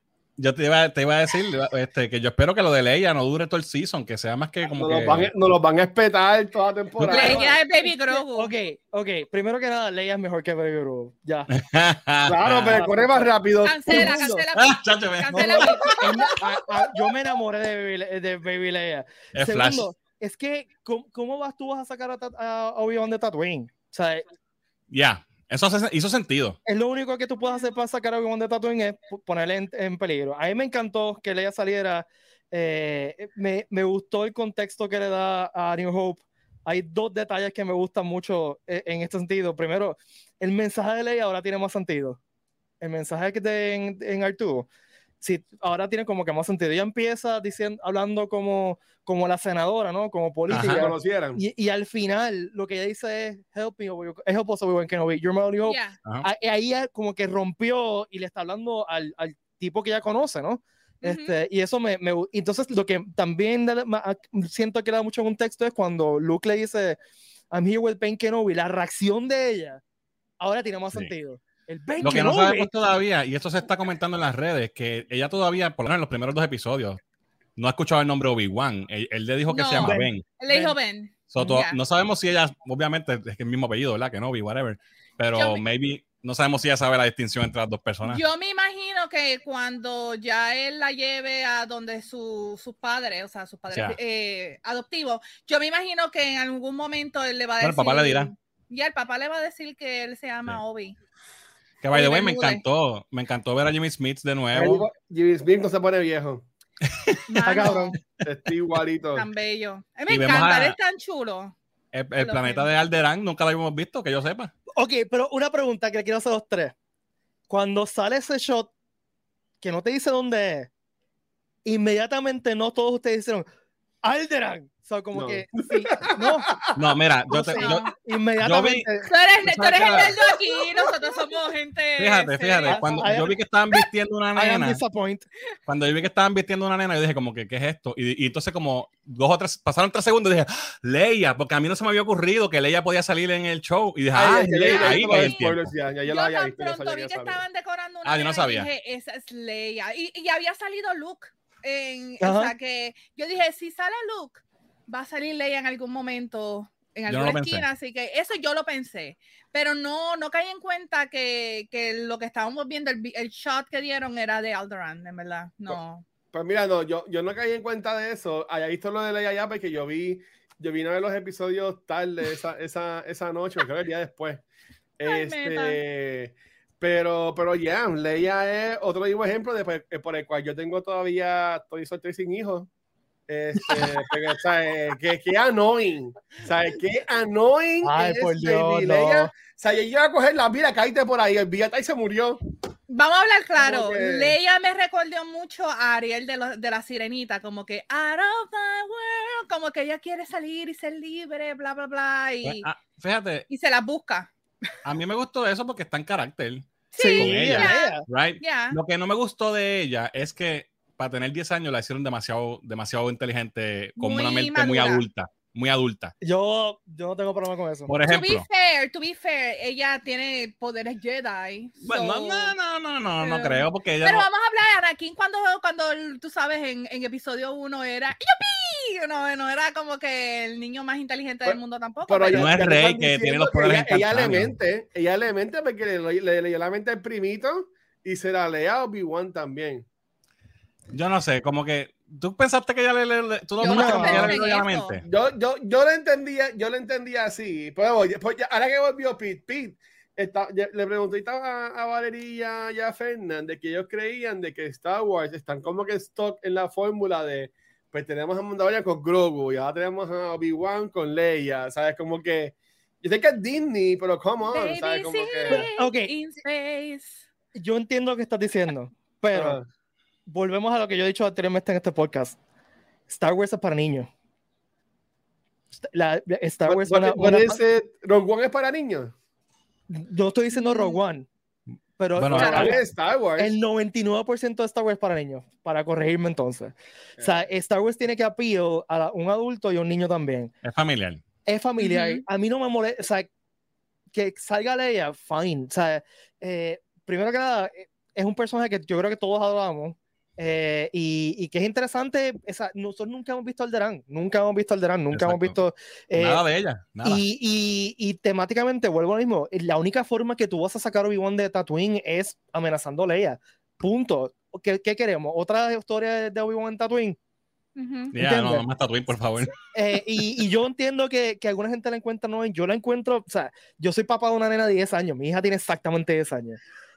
yo te iba, te iba a decir este, que yo espero que lo de Leia no dure todo el season, que sea más que como. Nos Que, los, van, a- nos los van a espetar toda la temporada. La idea es Baby Grogu. Ok, ok. Primero que nada, Leia es mejor que Baby Groove. Ya. Claro, pero corre más rápido. Cancela, Segundo. cancela. Ah, chacho, me- No, cancela. no, no, a- a- yo me enamoré de Baby, Le- de Baby Leia. es Flash. Segundo, es que, ¿cómo, cómo vas tú vas a sacar a, Tat- a Obi-Wan de Tatooine? O sea, Ya. Eso hace- hizo sentido. es lo único que tú puedes hacer para sacar a Obi-Wan de Tatooine es po- ponerle en, en peligro. A mí me encantó que Leia saliera. eh, me, me gustó el contexto que le da a New Hope. Hay dos detalles que me gustan mucho eh, en este sentido. Primero, el mensaje de Leia ahora tiene más sentido. El mensaje que te en, en Arturo. Sí, ahora tiene como que más sentido. Ella empieza diciendo, hablando como, como la senadora, ¿no? Como Si política. la conocieran. Y, y al final, lo que ella dice es, help me, Obi-Wan- help us, Obi-Wan Kenobi. You're my only hope Ya. Ajá. a- Ah, eh, ahí ya como que rompió y le está hablando al, al tipo que ya conoce, ¿no? Este, Y eso me, me- Entonces, lo que también da- ma- a- siento que le da mucho contexto es cuando Luke le dice, I'm here with Ben Kenobi, la reacción de ella ahora tiene más Sí. sentido. El Ben Lo que no Kenobi. sabemos todavía, y esto se está comentando en las redes, que ella todavía, por lo menos en los primeros dos episodios, no ha escuchado el nombre Obi-Wan. Él, él le dijo que No. se llama Ben. Ben. Le dijo Ben. So, to- Ya. No sabemos si ella, obviamente, es que el mismo apellido, ¿verdad? Que no, whatever. Pero Yo me- maybe no sabemos si ella sabe la distinción entre las dos personas. Yo me imagino que cuando ya él la lleve a donde su- sus padres, o sea, sus padres Ya. eh, adoptivos, yo me imagino que en algún momento él le va a Bueno, el decir. papá le dirá. Ya, el papá le va a decir que él se llama Sí. Obi. Que by the Oye, way, me Bermúdez. encantó. Me encantó ver a Jimmy Smith de nuevo. Jimmy- Jimmy Smith no se pone viejo. Está Mano, cabrón. Está igualito. Tan bello. Ay, me Y vemos encanta, a- él es tan chulo. El, el Pero planeta bueno. de Alderaan nunca lo habíamos visto, que yo sepa. Ok, pero una pregunta que le quiero hacer a los tres. Cuando sale ese shot que no te dice dónde es, inmediatamente no todos ustedes dijeron Alderan. O sea, como No. que sí, no, No, mira, yo No te- sé. yo- inmediatamente. Tú eres, tú eres el Saca. deldo aquí, nosotros somos gente. fíjate, seria. fíjate. Cuando I am- yo vi que estaban vistiendo una I am nena, disappointed. cuando yo vi que estaban vistiendo una nena, yo dije como que, ¿qué es esto? Y, y entonces como dos o tres, pasaron tres segundos y dije, ¡Ah! Leia, porque a mí no se me había ocurrido que Leia podía salir en el show. Y dije, ah, Ay, es ya- ya- Leia, ya- ahí ya- va ya- el tiempo. Pues, spoilers, Ya, ya Yo lo había tan visto, ya pronto sabía vi que que sabía. estaban decorando una Ah, yo no nena, sabía. dije, esa es Leia. Y, y había salido Luke. en- Ajá. o sea que yo dije, si sale Luke, va a salir Leia en algún momento, en Yo no alguna lo pensé. esquina. Así que eso yo lo pensé. Pero no, no caí en cuenta que, que lo que estábamos viendo, el, vi- el shot que dieron era de Alderaan, en verdad. No. Pues mira, no, yo, yo no caí en cuenta de eso. Había visto lo de Leia ya porque yo vi, yo vine a ver los episodios tarde esa, esa, esa noche, creo que el día después. Ay, Este, pero, pero ya, Leia es otro vivo ejemplo de, por- por el cual yo tengo todavía, estoy soltero y sin hijos. Este, porque, o sea, eh, que, que annoying. O sea, que annoying Ay, es por Lady Dios, no. Leia. O sea, yo iba a coger la vida, caíste por ahí, olvídate y se murió. Vamos a hablar claro. Como que- Leia me recordó mucho a Ariel de, lo- de la sirenita, como que out of my world, como que ella quiere salir y ser libre, bla, bla, bla. Y, Pues, ah, fíjate, y se la busca. a mí me gustó eso porque está en carácter, Sí, con ella. ella. right? Ya. Lo que no me gustó de ella es que para tener 10 años la hicieron demasiado, demasiado inteligente, con Muy una mente muy madura. adulta, muy adulta. Yo, yo no tengo problema con eso. Por To be ejemplo, fair, to be fair, ella tiene poderes Jedi. bueno, so- no, no, no, no, no pero- creo porque ella Pero no- vamos a hablar, Anakin, cuando, cuando el- tú sabes, en, en episodio 1 era. "Yupi", No, no era como que el niño más inteligente del Pero- mundo tampoco. Pero pero- ya- No es ya te rey están que diciendo tiene los poderes ella, ella le instantáneos. mente, ella le mente porque le, le, le leyó la mente al primito y se la lea a Obi-Wan también. yo no sé, como que tú pensaste que ella le, le- le- tú lo Yo tomaste no como que ella le pensé leyó en la eso. mente. Yo, yo, yo lo entendía, yo lo entendía así. Pero oye, pues ya- ahora que volvió Pete, Pete está- ya- le pregunté ahorita a, a Valeria y a Fernan de que ellos creían de que Star Wars están como que stock en la fórmula de pues tenemos a Mandalorian con Grogu y ahora tenemos a Obi-Wan con Leia, ¿sabes? Como que yo sé que es Disney, pero come on, ¿sabes? Baby, Como sí, que... Ok. in space. Yo entiendo lo que estás diciendo, pero Ajá. volvemos a lo que yo he dicho anteriormente en este podcast. Star Wars es para niños. La- la- Star Wars es What- una- what- what una- is it? Rogue One es para niños. Yo estoy diciendo Rogue One, pero Bueno, Star Rogue One Wars- es Star Wars. el 99% de Star Wars es para niños, para corregirme entonces. O sea, Star Wars tiene que appeal a la- un adulto y un niño también. Es familiar. Es familiar. Ujú. A mí no me molesta, o sea, que salga Leia, fine. O sea, eh, primero que nada, eh, es un personaje que yo creo que todos adoramos eh, y, y que es interesante. o sea, nosotros nunca hemos visto Alderán, nunca hemos visto Alderán, nunca hemos Exacto. visto... eh, nada de ella, nada. y, y- y temáticamente, vuelvo a lo mismo, la única forma que tú vas a sacar a Obi-Wan de Tatooine es amenazando a Leia. Punto. ¿Qué, qué queremos? ¿Otra historia de- de Obi-Wan en Tatooine? Ujú. Ya, no, ¿entiendes? no más Tatooine, por favor. Eh, y, y yo entiendo que, que alguna gente la encuentra no, yo la encuentro, o sea, yo soy papá de una nena de 10 años, mi hija tiene exactamente 10 años.